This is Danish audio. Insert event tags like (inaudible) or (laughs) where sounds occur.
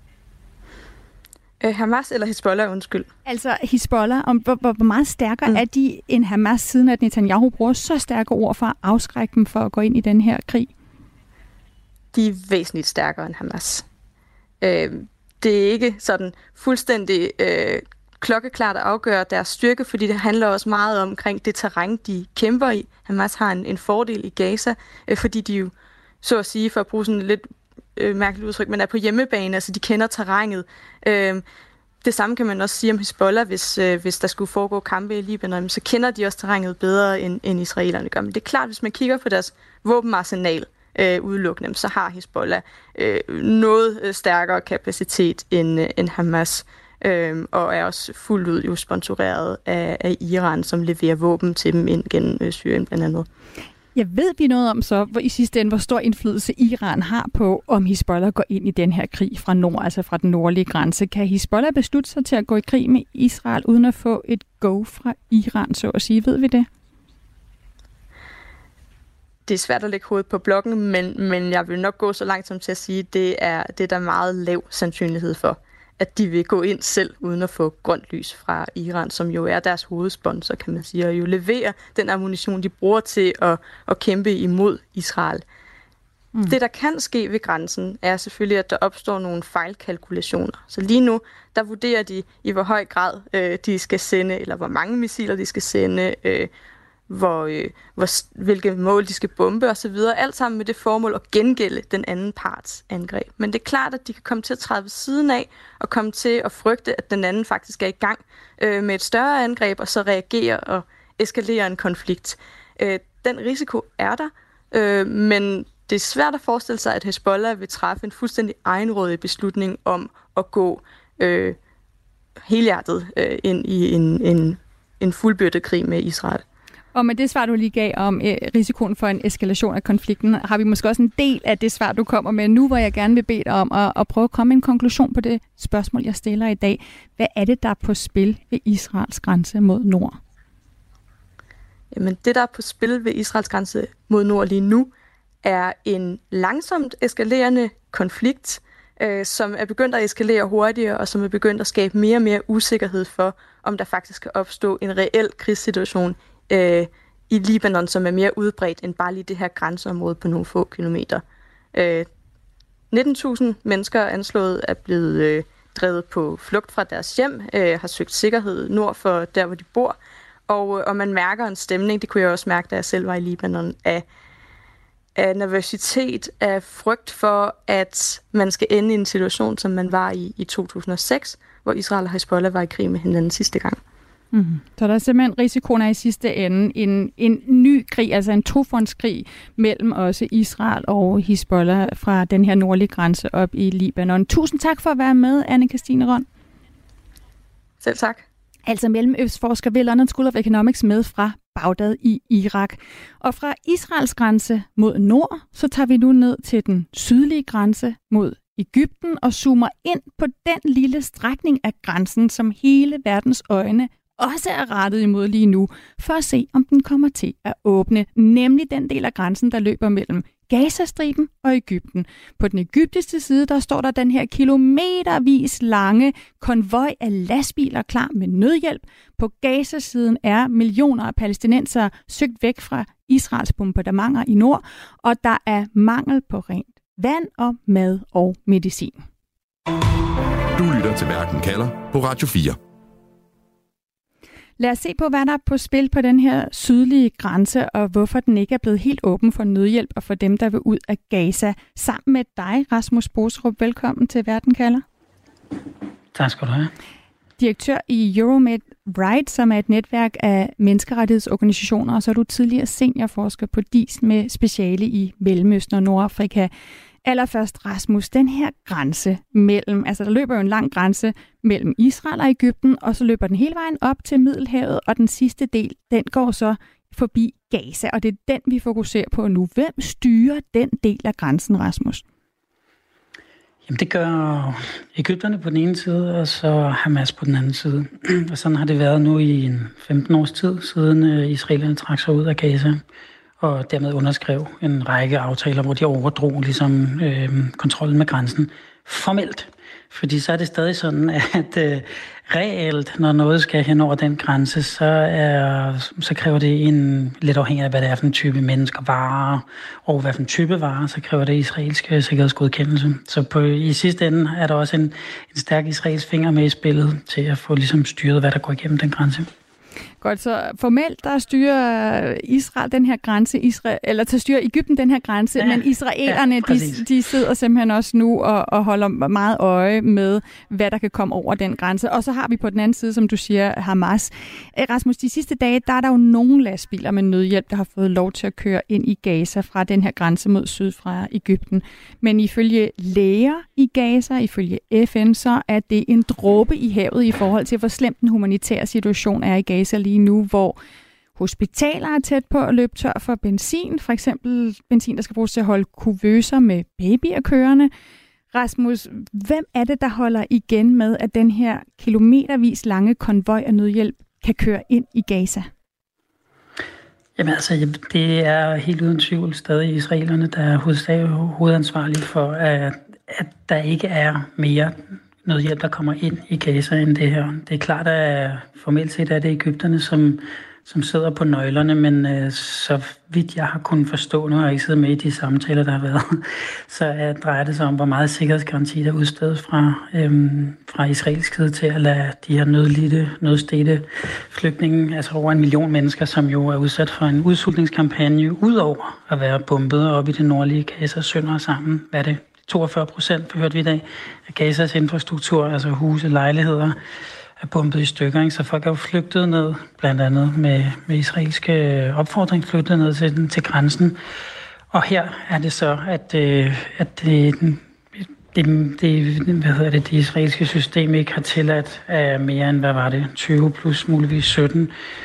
Øh, Hamas eller Hezbollah, undskyld? Altså Hezbollah, om, hvor, hvor meget stærkere mm. er de end Hamas, siden at Netanyahu bruger så stærke ord for at afskrække dem for at gå ind i den her krig? De er væsentligt stærkere end Hamas. Øh, det er ikke sådan fuldstændig øh, klokkeklart at afgøre deres styrke, fordi det handler også meget om, omkring det terræn, de kæmper i. Hamas har en, en fordel i Gaza, øh, fordi de jo, så at sige, for at bruge sådan lidt øh, mærkeligt udtryk, men er på hjemmebane, altså de kender terrænet. Øh, det samme kan man også sige om Hezbollah, hvis, øh, hvis der skulle foregå kampe i Libanon, så kender de også terrænet bedre, end, end israelerne gør. Men det er klart, hvis man kigger på deres våbenarsenal øh, udelukkende, så har Hezbollah øh, noget øh, stærkere kapacitet end, øh, end Hamas, øh, og er også fuldt ud jo sponsoreret af, af Iran, som leverer våben til dem ind gennem øh, Syrien blandt andet. Jeg ved vi noget om så, hvor i sidste ende, hvor stor indflydelse Iran har på, om Hezbollah går ind i den her krig fra nord, altså fra den nordlige grænse. Kan Hezbollah beslutte sig til at gå i krig med Israel, uden at få et go fra Iran, så at sige? Ved vi det? Det er svært at lægge hovedet på blokken, men, men jeg vil nok gå så langt som til at sige, at det er, det er der meget lav sandsynlighed for at de vil gå ind selv, uden at få grønt lys fra Iran, som jo er deres hovedsponsor, kan man sige, og jo leverer den ammunition, de bruger til at, at kæmpe imod Israel. Mm. Det, der kan ske ved grænsen, er selvfølgelig, at der opstår nogle fejlkalkulationer. Så lige nu, der vurderer de, i hvor høj grad øh, de skal sende, eller hvor mange missiler de skal sende, øh, hvor, øh, hvor, hvilke mål de skal bombe osv. Alt sammen med det formål at gengælde den anden parts angreb. Men det er klart, at de kan komme til at træde ved siden af og komme til at frygte, at den anden faktisk er i gang øh, med et større angreb, og så reagere og eskalere en konflikt. Øh, den risiko er der, øh, men det er svært at forestille sig, at Hezbollah vil træffe en fuldstændig egenrådig beslutning om at gå øh, helhjertet øh, ind i en, en, en fuldbyrdet krig med Israel. Og med det svar, du lige gav om øh, risikoen for en eskalation af konflikten, har vi måske også en del af det svar, du kommer med nu, hvor jeg gerne vil bede dig om at, at prøve at komme med en konklusion på det spørgsmål, jeg stiller i dag. Hvad er det, der er på spil ved Israels grænse mod nord? Jamen, det, der er på spil ved Israels grænse mod nord lige nu, er en langsomt eskalerende konflikt, øh, som er begyndt at eskalere hurtigere, og som er begyndt at skabe mere og mere usikkerhed for, om der faktisk kan opstå en reel krigssituation øh, i Libanon, som er mere udbredt end bare lige det her grænseområde på nogle få kilometer. Øh, 19.000 mennesker anslået er blevet øh, drevet på flugt fra deres hjem, øh, har søgt sikkerhed nord for der, hvor de bor, og, øh, og man mærker en stemning, det kunne jeg også mærke, da jeg selv var i Libanon, af, af nervøsitet, af frygt for, at man skal ende i en situation, som man var i i 2006, hvor Israel og Hezbollah var i krig med hinanden sidste gang. Mm. Så der er simpelthen risikoen af i sidste ende en, en ny krig, altså en tofrontskrig mellem også Israel og Hezbollah fra den her nordlige grænse op i Libanon. Tusind tak for at være med, anne Christine Røn. Selv tak. Altså mellemøstforsker ved London School of Economics med fra Bagdad i Irak. Og fra Israels grænse mod nord, så tager vi nu ned til den sydlige grænse mod Ægypten og zoomer ind på den lille strækning af grænsen, som hele verdens øjne også er rettet imod lige nu, for at se, om den kommer til at åbne, nemlig den del af grænsen, der løber mellem Gazastriben og Ægypten. På den egyptiske side, der står der den her kilometervis lange konvoj af lastbiler klar med nødhjælp. På Gazasiden er millioner af palæstinenser søgt væk fra Israels bombardementer i nord, og der er mangel på rent vand og mad og medicin. Du lytter til Verden kalder på Radio 4. Lad os se på, hvad der er på spil på den her sydlige grænse, og hvorfor den ikke er blevet helt åben for nødhjælp og for dem, der vil ud af Gaza. Sammen med dig, Rasmus Bosrup. Velkommen til Verden kalder. Tak skal du have. Direktør i Euromed Right, som er et netværk af menneskerettighedsorganisationer, og så er du tidligere seniorforsker på DIS med speciale i Mellemøsten og Nordafrika. Allerførst, Rasmus, den her grænse mellem, altså der løber jo en lang grænse mellem Israel og Ægypten, og så løber den hele vejen op til Middelhavet, og den sidste del, den går så forbi Gaza, og det er den, vi fokuserer på nu. Hvem styrer den del af grænsen, Rasmus? Jamen det gør Ægypterne på den ene side, og så Hamas på den anden side. (clears throat) Og sådan har det været nu i en 15 års tid, siden øh, israelerne trak sig ud af Gaza og dermed underskrev en række aftaler, hvor de overdrog ligesom, øh, kontrollen med grænsen formelt. Fordi så er det stadig sådan, at øh, reelt, når noget skal hen over den grænse, så, er, så kræver det en, lidt afhængig af, hvad det er for en type mennesker, varer, og hvad for en type varer, så kræver det israelske sikkerhedsgodkendelse. Så på, i sidste ende er der også en, en stærk israelsk finger med i spillet til at få ligesom styret, hvad der går igennem den grænse. Godt, så formelt der styrer Israel den her grænse, Israel, eller så styrer Ægypten den her grænse, ja, men israelerne, ja, de, de sidder simpelthen også nu og, og holder meget øje med, hvad der kan komme over den grænse. Og så har vi på den anden side, som du siger, Hamas. Rasmus, de sidste dage, der er der jo nogle lastbiler med nødhjælp, der har fået lov til at køre ind i Gaza fra den her grænse mod syd fra Ægypten. Men ifølge læger i Gaza, ifølge FN, så er det en dråbe i havet i forhold til, hvor slemt den humanitære situation er i Gaza lige nu, hvor hospitaler er tæt på at løbe tør for benzin, for eksempel benzin, der skal bruges til at holde kuvøser med babyer kørende. Rasmus, hvem er det, der holder igen med, at den her kilometervis lange konvoj af nødhjælp kan køre ind i Gaza? Jamen altså, det er helt uden tvivl stadig israelerne, der er hovedansvarlige for, at, at der ikke er mere noget hjælp, der kommer ind i Gaza end det her. Det er klart, at formelt set er det Ægypterne, som, som sidder på nøglerne, men øh, så vidt jeg har kunnet forstå, nu har jeg ikke siddet med i de samtaler, der har været, (laughs) så øh, drejer det sig om, hvor meget sikkerhedsgaranti der er fra, øh, fra israelsk side til at lade de her nødlidte, nødstede flygtninge, altså over en million mennesker, som jo er udsat for en udsultningskampagne, udover at være bombet op i det nordlige Gaza, sønder sammen, hvad er det, 42 procent, hørte vi i dag, af Gazas infrastruktur, altså huse, lejligheder, er pumpet i stykker. Ikke? Så folk er jo flygtet ned, blandt andet med, med israelske opfordring, flygtet ned til, til grænsen. Og her er det så, at, øh, at det, det, det, hvad hedder det, det israelske system ikke har tilladt af øh, mere end, hvad var det, 20 plus muligvis 17